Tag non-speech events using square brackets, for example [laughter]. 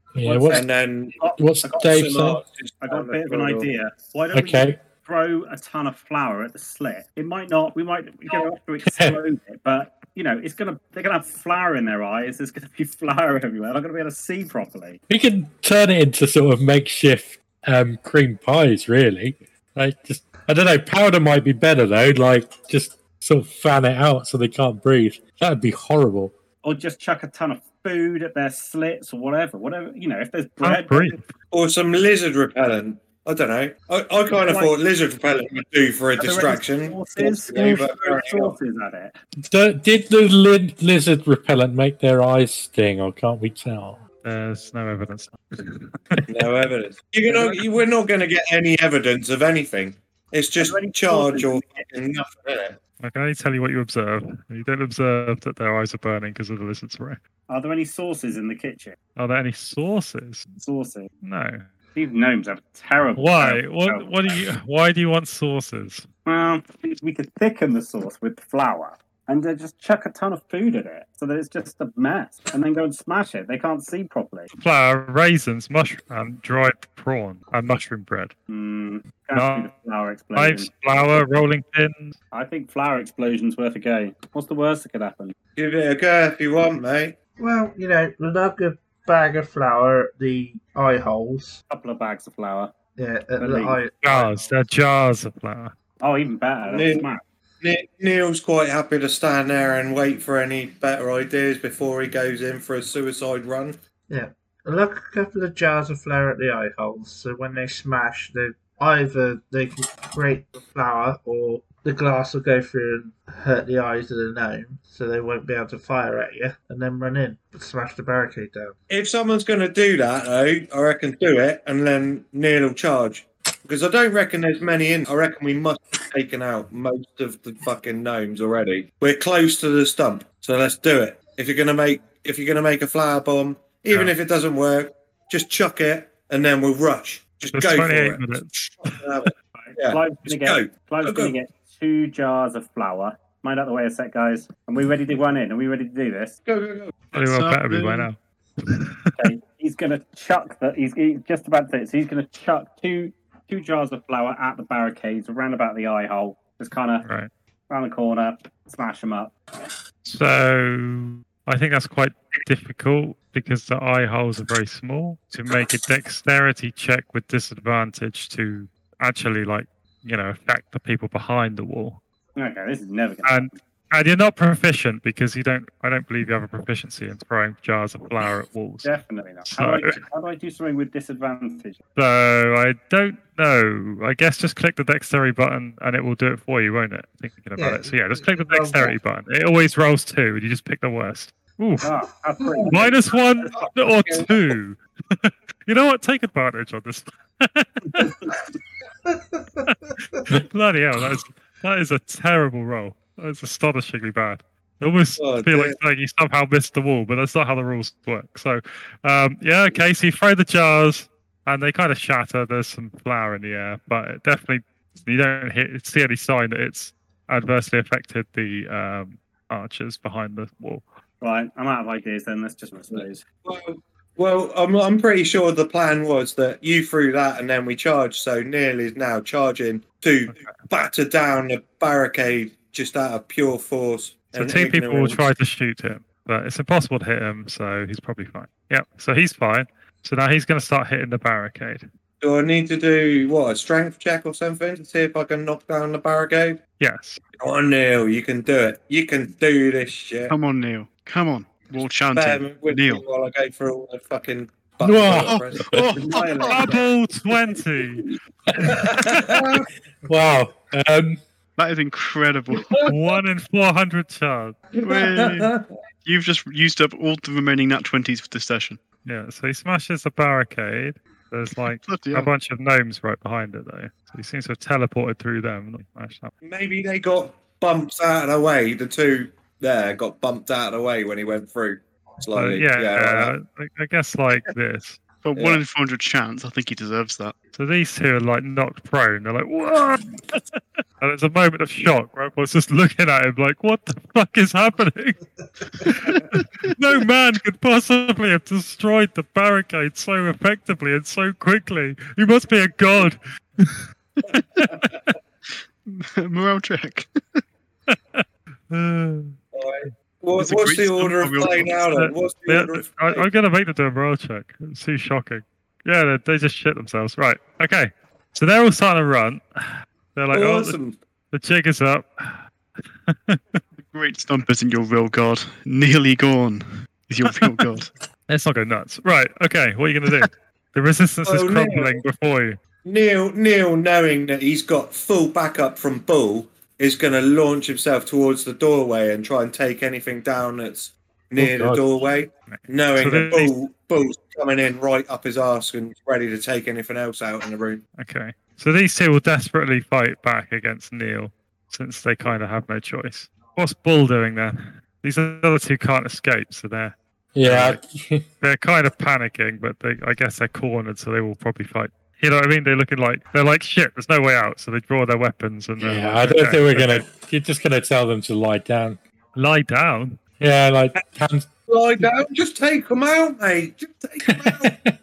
yeah. What's and then what's I got some uh, Dave saying? archers I got a down the bit of an corridor. idea. Why don't we Okay. throw a ton of flour at the slit. It might not. We might we're going to have to explode it, but you know, it's gonna. They're gonna have flour in their eyes. There's gonna be [laughs] flour everywhere. They're not gonna be able to see properly. We can turn it into sort of makeshift um, cream pies, really. Like just, I don't know. Powder might be better though. Like just sort of fan it out so they can't breathe. That would be horrible. Or just chuck a ton of food at their slits or whatever. Whatever you know, if there's bread, can't breathe. or some lizard repellent. I don't know. I, I kind of Like- thought lizard repellent would do for a are there any distraction. Sauces, Yeah, Throw but apparently not. sauces at it. Do, did the li- lizard repellent make their eyes sting, or can't we tell? There's no evidence. No evidence. You're not, you, we're not going to get any evidence of anything. It's just there any charge sources or we get? fucking nothing. innit? I can only tell you what you observe. You don't observe that their eyes are burning because of the lizard spray. Are there any sauces in the kitchen? Are there any sources? Sauces. No. These gnomes have terrible. Why? terrible- What? terrible What do you? Why do you want sources? Well, we could thicken the sauce with flour and then just chuck a ton of food at it so that it's just a mess and then go and smash it. They can't see properly. Flour, raisins, mushroom, and dried prawn and mushroom bread. Mm, No. the flour Mm. explosion. Knives, flour, rolling pins. I think flour explosion's worth a go. What's the worst that could happen? Give it a go if you want, mate. Well, you know, the lack of bag of flour at the eye holes. couple of bags of flour. Yeah, at At the least. eye. Jars, they're jars of flour. Oh, even better. That's Yeah. smart. Ne- Neil's quite happy to stand there and wait for any better ideas before he goes in for a suicide run. Look a couple of jars of flour at the eye holes. So when they smash, they either they can create the flour or the glass will go through and hurt the eyes of the gnome, so they won't be able to fire at you, and then run in, smash the barricade down. If someone's going to do that, though, I reckon do it, and then Neil will charge. Because I don't reckon there's many in. I reckon we must have taken out most of the fucking gnomes already. We're close to the stump, so let's do it. If you're going to make, if you're going to make a flower bomb, even Yeah. if it doesn't work, just chuck it, and then we'll rush. Just There's go for 28 it. minutes. Yeah, Clive's just gonna get go. Clive's Go, gonna go. get two jars of flour. Mind out the way a sec, guys. And we ready to run in? Are we ready to do this? Go go go! Anyone What's better be by happening? now. Okay. he's gonna chuck that. He's, he's just about to. So he's gonna chuck two two jars of flour at the barricades, around about the eye hole. Just kind of Right. round the corner, smash them up. So I think that's quite difficult because the eye holes are very small. To make a dexterity check with disadvantage to actually like, you know, affect the people behind the wall. Okay, this is never gonna. And and you're not proficient because you don't I don't believe you have a proficiency in throwing jars of flour at walls. Definitely not. How do, I, So- how do I do something with disadvantage? So I don't know. I guess just click the dexterity button and it will do it for you, won't it? Thinking about Yeah, it. So yeah, just click the it rolls dexterity button. It always rolls two and you just pick the worst. Ooh. Oh, that's pretty good. Minus one or two. [laughs] you know what? Take advantage on this. [laughs] Bloody hell, that is, that is a terrible roll. That is astonishingly bad. I almost Oh, feel dear. like saying you somehow missed the wall, but that's not how the rules work. So, um, yeah, okay, so you throw the jars and they kind of shatter. There's some flour in the air, but it definitely, you don't hit, see any sign that it's adversely affected the um, archers behind the wall. Right, I'm out of ideas. Then let's just lose. Well, well, I'm I'm pretty sure the plan was that you threw that and then we charged. So Neil is now charging to batter down the barricade just out of pure force. So and two people will ignorance. try to shoot him, but it's impossible to hit him, so he's probably fine. Yep, so he's fine. So now he's going to start hitting the barricade. Do I need to do what a strength check or something to see if I can knock down the barricade? Yes. Come on, Neil, you can do it. You can do this shit. Come on, Neil. Come on. We're all Bear chanting. with me Neil. while I go through all the fucking. Whoa. buttons. Double 20. Wow. Um, That is incredible. One in 400 chance. Whey. You've just used up all the remaining nat 20s for this session. Yeah, so he smashes the barricade. There's like Bloody a hell. bunch of gnomes right behind it, though. So he seems to have teleported through them. Not smashed up. Maybe they got bumped out of the way. The two there got bumped out of the way when he went through. So, Slightly. yeah, uh, like yeah I, I guess like this. But Yeah. 1 in 400 chance, I think he deserves that. [laughs] So these two are like knocked prone. They're like, what? [laughs] and it's a moment of shock. Right? was just looking at him like, what the fuck is happening? [laughs] no man could possibly have destroyed the barricade so effectively and so quickly. You must be a god. [sighs] Morale check. Uh, that. Alright. What, It's a what's great the order of stump of play your- now? Then? What's the yeah, order of I, play? I'm going to make them do a morale check. It's too shocking. Yeah, they, they just shit themselves. Right. Okay. So they're all starting to run. They're like, oh, the, awesome. the jig is up. Great stumpers in your real god. Nearly gone is your real god. Let's not go nuts. Right. Okay. What are [laughs] you going to do? the resistance is Oh, no. crumbling before you. Neil, Neil, knowing that he's got full backup from Bull, is going to launch himself towards the doorway and try and take anything down that's near the God. doorway, knowing Oh, So that they- Bull, Bull's coming in right up his arse and ready to take anything else out in the room. Okay. So these two will desperately fight back against Neil since they kind of have no choice. What's Bull doing then? These other two can't escape, so they're yeah. they're kind of panicking, but they, I guess they're cornered, so they will probably fight. You know what I mean? They're looking like they're like shit. There's no way out, so they draw their weapons and [laughs] they're Yeah. I like, don't "Okay, think we're okay." gonna. You're just gonna tell them to lie down. lie down. Yeah, like hands. Lie down, just take them out, mate. Just take them out.